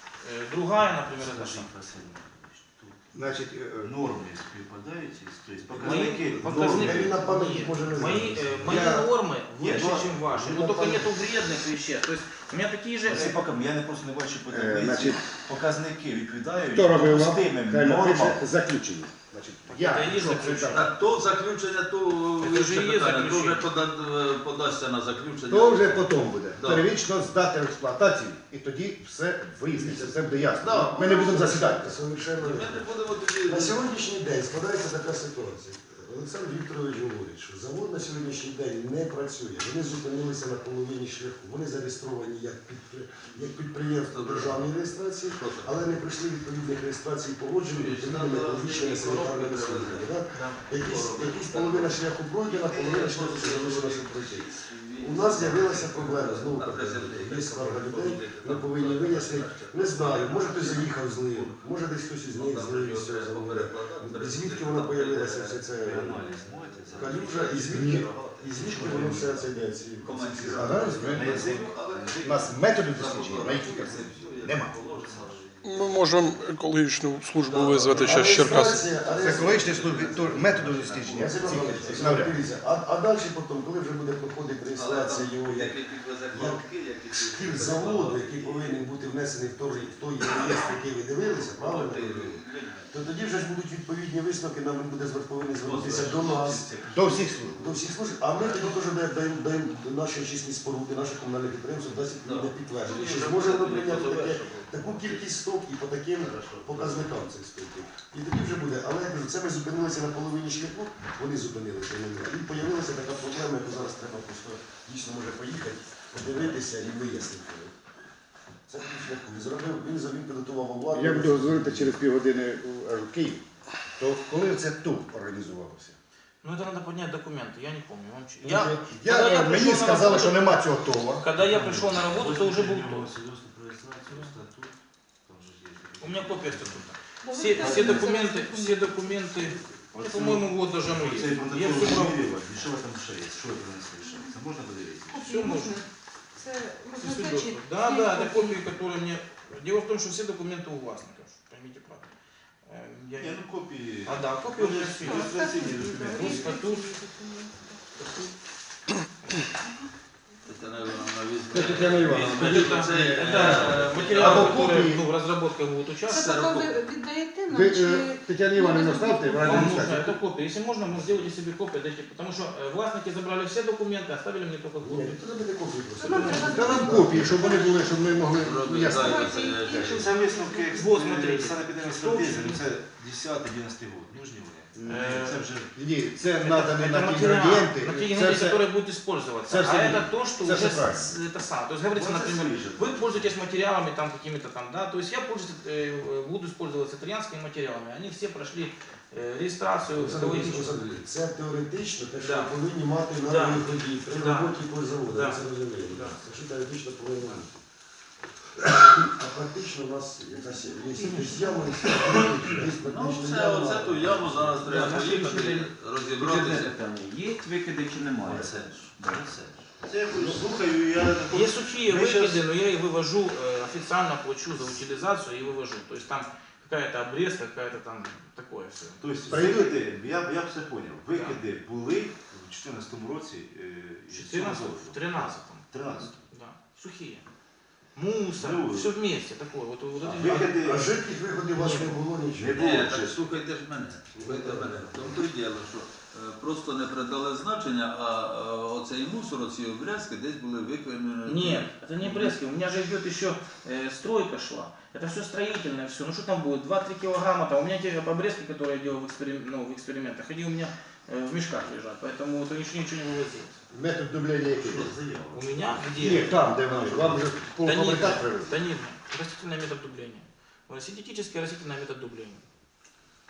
другая, например, это. Значит, нормы співпадають, то есть показники, Мои, мои, мои нормы выше, чем ваши, но только нету вредных веществ. То есть у. Всі э, поки я не просто не бачу по Е, таблиці. значить, Показники відповідають хто робив вам? допустимим Хай нормам. заключення. Значить, я, це є що заключення. так. Так, то заключення, то Це ж є питання, то вже заключення. пода- подасться на заключення. То вже потім буде. Да. Первічно здати в експлуатацію, і тоді все виясниться, все буде ясно. Да. Ми не будемо засідати. Совершенно Ми будемо тоді. На сьогоднішній день складається така ситуація. Олександр Вікторович говорить, що завод на сьогоднішній день не працює. Вони зупинилися на половині шляху. Вони зареєстровані як, як підприємство державної реєстрації, але не пройшли відповідних реєстрацій погоджень відповідними екологічними санітарне службами. Якісь, половина шляху пройдена, половина шляху залишилася пройти. У нас з'явилася проблема, знову повторюю, є скарга людей, ми повинні вияснити. Не знаю, може хтось заїхав з ним, може десь хтось із них злив з цього заводу. Звідки вона з'явилася, все це калюжа і звідки, і звідки воно все це йдеться. Зараз ми-? У нас методи дослідження, на які нема. Ми можемо екологічну службу визвати ще з Черкас. екологічної служби то методу дослідження. А, а далі потім, коли вже буде проходити реєстрація його як шкіл заводу, який повинен бути внесений в той, реєстр, який ви дивилися, правильно? То тоді вже ж будуть відповідні висновки, нам буде повинні звернутися до нас, До всіх служб. до всіх служб, а ми тоді теж даємо, наші очисні споруди, наше комунальне підприємство дасть відповідне підтвердження. Чи зможе воно прийняти таке, таку кількість стовп і по таким показникам цих стовпів. І тоді вже буде, але я кажу, це ми зупинилися на половині шляху, вони зупинилися на нього. І з'явилася така проблема, яку зараз треба просто дійсно може поїхати, подивитися і вияснити. Це шляху. Він зробив, він він підготував владу. Я буду дзвонити через півгодини е, в Київ. То коли це тут організувалося? Ну, это надо поднять документы, я не помню. Ну, Он... Я, я, я, я, мне сказали, что нема цього того. Когда я пришел на работу, то уже был ТОВ. У меня копия статута. Все, все документы, все документы, по-моему, ну, вот даже оно есть. Я все проверил. Что это у нас решается? Можно доверить? Все можно. Це можна. Да, да, это копии, которые мне... Дело в том, что все документы у вас, поймите правильно. Я... Не, ну копии. А, да, копии у меня все. Статут. Статут. Тетяна Івановна, або Это потом вы віддаєте нам, Вы, э, Ивановна, ставьте это копия. Если можно, мы сделайте себе копию, потому что э, властники забрали все документы, оставили мне только копию. Ну, нам треба Та нам копії, щоб вони могли ну, ясно. Це висновки Вот, смотрите. 10-11 год, Нижній Волинь. Е, це вже ні, це надані на ті на те ингредиенты. Тобто ингредиенты, Це все которые. Це а это то, что Це все уже правильно. с- это сам. То есть говорится, например, вы пользуетесь материалами там какими-то там, да, то есть я е, буду использоваться итальянскими материалами. Они все прошли э, регистрацию, ну, Олександр Це теоретично те, що повинні мати на Да. виході при роботі по заводу. Це розуміємо. Це теоретично повинно бути що у нас якась є яма, якась Ну, яма. оце ту яму зараз треба поїхати, розібратися. Є викиди чи немає? Ну, не такой- Є сухие викиди, але я их вивожу е, офіційно плачу за утилізацію, і вивожу. То есть там какая-то обрезка, какая-то там такое все. Тобто Привіт. викиди, я, б- все поняв, викиди були в 2014 році. е, і в В цьому році. в 13 13. Сухие. Мусор, Ну, все вместе такое. Вот, вот а это- викиди- А жидких виходів у вас не було Не нічого. було. Ні, так слухайте ж мене, слухайте мене. В тому то й діло, що Е, просто не придали значення, а е, оцей мусор, оці обрезки десь були викинені. Ні, це не обрезки. У мене же йде ще е, стройка шла. Это все строительное, все. Ну что там будет? 2-3 килограмма. Там. У меня те же обрезки, которые я делал в, эксперим... ну, в экспериментах, они у меня в мешках лежат. Поэтому вот ничего, ничего не вывозилось. Метод дубления какие? У меня? Где? Нет, там, где вы. Вам же полкомплектат. Да нет, растительный метод дубления. Синтетический растительный метод дубления.